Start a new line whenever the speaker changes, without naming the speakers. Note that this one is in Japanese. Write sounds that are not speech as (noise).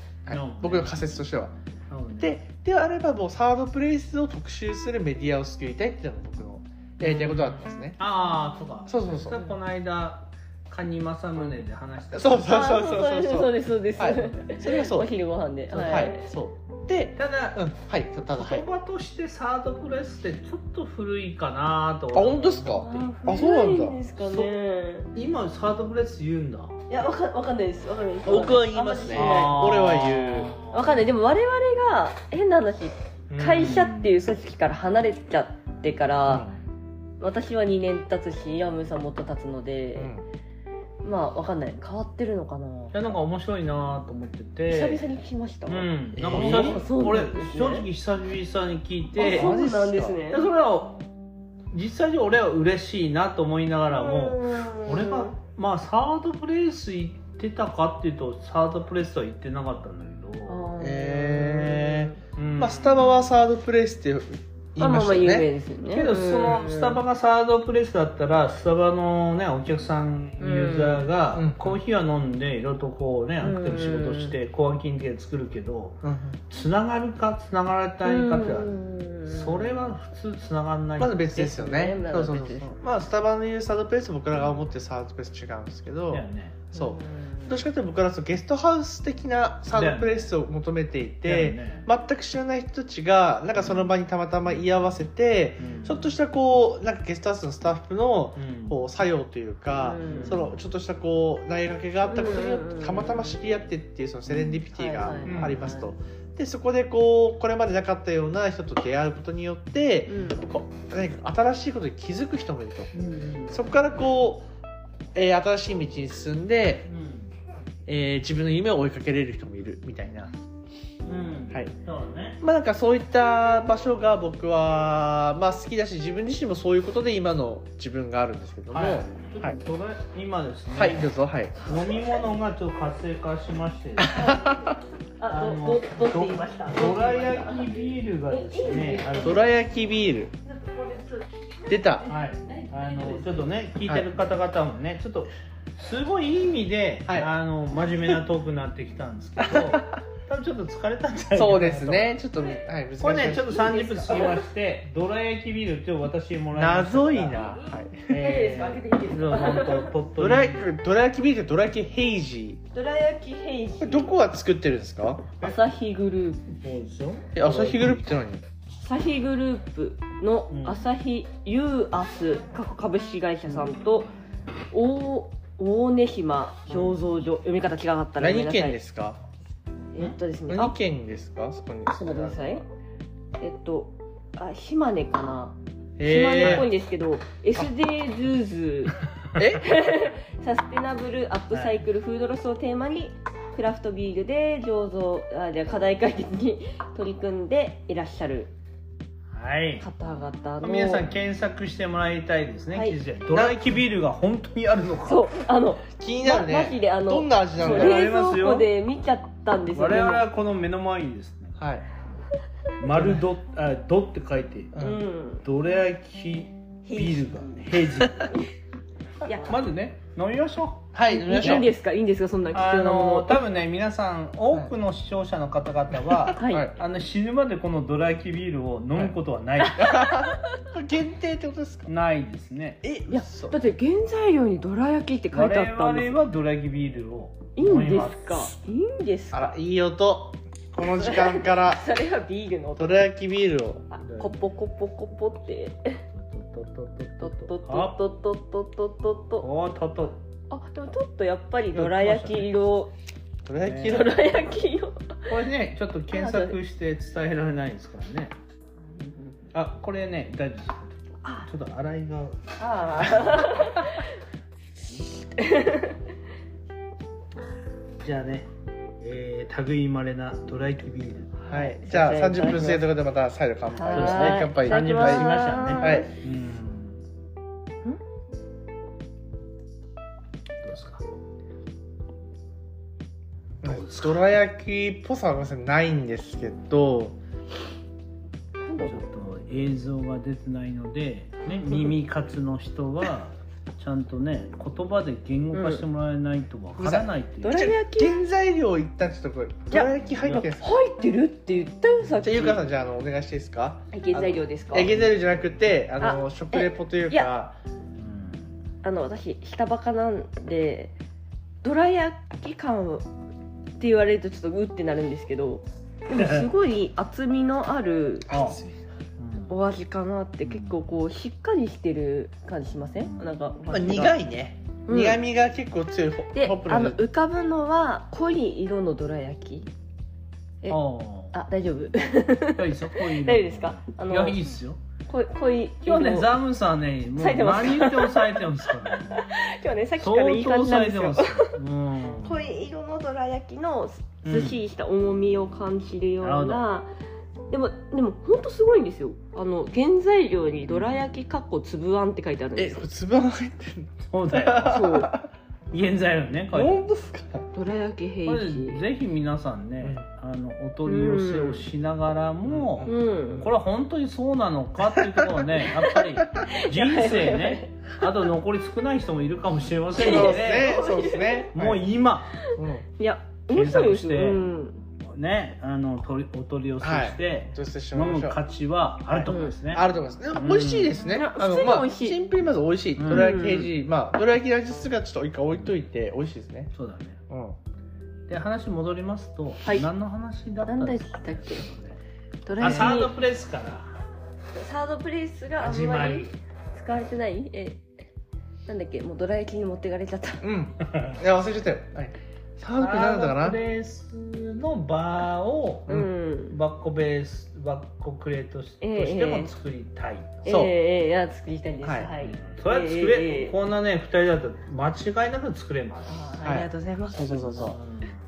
ほどね
僕の仮説としては。
うん
でであればもうサードプレイスを特集するメディアを作りたいっていうのが僕のやりたいことだったんですね。
ああそうか
そうそうそう
それこの間カニ政宗で話した
そうそう
あ
そう
ー
そうそうそう
そうですそうです
は
そうで
い
す、
それがそう
お昼ご飯で
はい、そうで、
ただ、
うん、はいただはい
言葉としてサードプレスってちょっと古いかなと
あ本当ですかあそうなんだ
古いですかね
今サードプレス言うんだ
いやわかわかんないですわかんないです
僕は言いますね
あんま
ー俺
り
は言
言えないわかんないでも我々が変な話会社っていう組織から離れちゃってから、私は2年経つしヤムさんもっと経つので、まあわかんない変わってるのかな
やなんか面白いなと思ってて
久々に聞きました、
うんなんか
えー
久々
そう
俺
なんですね
正直久々に聞い
あ
て
そうなんですね
いやそれは実際に俺は嬉しいなと思いながらも
うん
俺がまあサードプレイス行ってたかっていうとサードプレイスは行ってなかったんだけ
あ
ど、
ー
え
うん
まあスタバはサードプレイスって言
ま
いま
あまあ
し
まあ
たよ
有名
ね。
ですよね
けどそのスタバがサードプレイスだったらスタバのねお客さんユーザーが
うん
コーヒーは飲んでいろいろとこうねア
うん
クティブ仕事してコワーキングで作るけど
うん
つながるかつながらないかってあるそれ
は
は普通つながんない
まだ別ですよね。
ですね
そうそうそう
まだ別です
まあスタバの言うサードプレイスと僕らが思ってるサードプレイス違うんですけど
だよ、ね
そうどっちかというと僕らはそうゲストハウス的なサードプレイスを求めていて、
ね
全く知らない人たちがなんかその場にたまたま居合わせて、ちょっとしたこうなんかゲストハウスのスタッフの
うん
こう作用というか、
うん
そのちょっとしたこう投げかけがあったことによ
うんうん
っ
うん
てたまたま知り合ってっていうそのセレンディピティが
はい
はいはい
ありますと。でそこでこうこれまでなかったような人と出会うことによって、こう何か新しいことに気づく人もいると。そこからこう、えー新しい道に進んで、えー自分の夢を追いかけれる人もいるみたいな。
うん
はい
そうね
まあなんかそういった場所が僕は、まあ、好きだし自分自身もそういうことで今の自分があるんですけども、はい、
いちょっとこれ今ですね、
どうぞはい
飲み物がちょっと活性化しましてですね
あ
あの
どどどって言いました
どら焼きビールがですねあの
どら焼きビール出た
はい、あのちょっとね聞いてる方々もね、ちょっとすごいいい意味で、
はい
あの真面目なトークになってきたんですけど
(laughs)
多分ちょっと疲れたんじゃないかなと
そうですねちょっと、はい、難しい
これねちょっと30分過ぎましてどら焼きビールちょっと私もらいました
謎いな、はい、
えー
いいですか開けていいですか
本当鳥
ど
取
ら焼きどら焼きビールってどら焼きヘイジー
どら焼き兵
これ
士
どこが作ってるんですか
朝日グループ
そうでしょ
え朝日グループって何
朝日グループの
うん
朝日ユーアス過去株式会社さんと大大根島醸造所読み方違かったらごめ
何
んなさい
県ですか
えっとですね
何
あ
県ですかそこに
ちょっと待ってくださいえっとあ島根かな島根っ
へ
ぽいんですけど SDGs
ーえ
サステナブルアップサイクルフードロスをテーマにクラフトビールで醸造あじゃあ課題解決に取り組んでいらっしゃる
はい
方々の
皆さん検索してもらいたいですね、
はい
記事でどら焼きビールが本当にあるのか
そうあの
気になる
ま
ね
マジであの
どんな味な
そ
ん
う
だろう
冷蔵庫で見ちゃったんですよ
我
ね
々はこの目の前にですね
はい、
「丸ドあ「ド」って書いて
う
うんん
どら焼きビールが平時
いや
まずね飲みましょ
はい、飲みま
い
し
い
ょうん
ですかいいんですかそんな
う
貴
あ
重なもの
の
を
多分ね皆さん多くの視聴者の方々は、
はい、
はい
あの死ぬまでこのどら焼きビールを飲むことはない、
(laughs) 限定ってことですか
ないですね
え
いや
嘘
だって原材料にどら焼きって書いてあったんです
我々はどら焼きビールを
いい
飲
ん
み
で
ます
すかいいんです
あ
から
いい音この時間から
それはビールの音
どら焼きビールを
あコポコポコポってトットッ
あ
トットットットットット
おっとっと
あでもちょっとやっぱりどら焼き色
どら焼き
ど
色
ら焼き色
これねちょっと検索して伝えられないですからねあこれね大丈夫ですちょっと洗いが
あ
じゃあね、えー、類いまれなドライキビール。
はいじゃあ30分制とかでまた再度乾杯
そうです
ね乾杯
いただき
30分しましたね
はい
うん。どうですか。
どら焼きっぽさはごめんなさいないんですけど
ちょっと映像が出てないので、ね、
(laughs)
耳活の人は。ちゃんとね、言葉で言語化してもらえないとわからないっていう。
どら焼き
原材料一旦ちょっとこれどら焼き入ってるんですか
入ってるって言ったよさっき
じゃあゆうかさんじゃああのお願いしていいですか
原材料ですか
え原材料じゃなくてあの食レポという
い
か
うん
あの私下バカなんでどら焼き感って言われるとちょっとうってなるんですけどでもすごい厚みのある
あうん
お味かなって結構こうしっかりしてる感じしませんなんか、
まあ苦いね
うん
苦味が結構強いホ
で
ホップ
あ
の
の
味
浮かぶのは濃い色のどら焼きえ
あ
あ大丈夫大
あ、いいですよ、こういうの
丈夫ですかあ
い
の
や、いいですよ。
濃い濃い
今
色
日ね、ザムさんね、もう
冴えてます
何言っても冴えてますからね。
今日ねさっきからい
相
い感
当
じなんで
冴
す
えて
よ
ますよ。うん
濃い色のどら焼きの
うん
ずっしりした重みを感じるよう
な
な、でもでも本当すごいんですよあの原材料にどら焼きかっこつぶあんって書いてあるんで
え
す
こ
よ
れ粒あん入ってる
そうだよ。
そう
原材料ね、これ。
本当ですか
どら焼き平
これ
気
ぜひ皆さんね、あのお取り寄せをしながらも、
うん
これは本当にそうなのかっていうところをねやっぱり人生ねあと残り少ない人もいるかもしれません
そう
の
です
で
ねそうですね
もう
い
今
うん
いや面白いですよ、
検索して
うん、
ねあの取りお取り寄せして、
どうしてし
飲
まいま
む
しょう
価値はあると思うんですね、
あると思います。でも美味しいですね。
うん
あ
普通
の
に
ま
美
あ
味しい
シンプルにまず美味しい。
うん
どら焼きの味、まあどら焼きの味すがちょっと一回置いといて美味しいですね。
そうだね
うん。
で話戻りますと、
はい
何の話だったんですか
何だったっドラ
あ
焼き
サードプレイスから
サードプレイスがあん
始
ま
ま
り
り
使われてないえなんだっけもうドラ焼きに持ってかれちゃった
うん。いや忘れちゃったよ。はい。サードプレイ何だったか
サードプ
な。
レイスのバーを
う
うんん、
バッコベースバッコクレートとし,、
ええ
ても作りたい、
え
そう
えええいや作りたいです
は
はいい、
それは作れ、
ええ
こんなね2人だと間違いなく作れます
あ
はい
ーありがとうございます、
そうそうそうそう。
う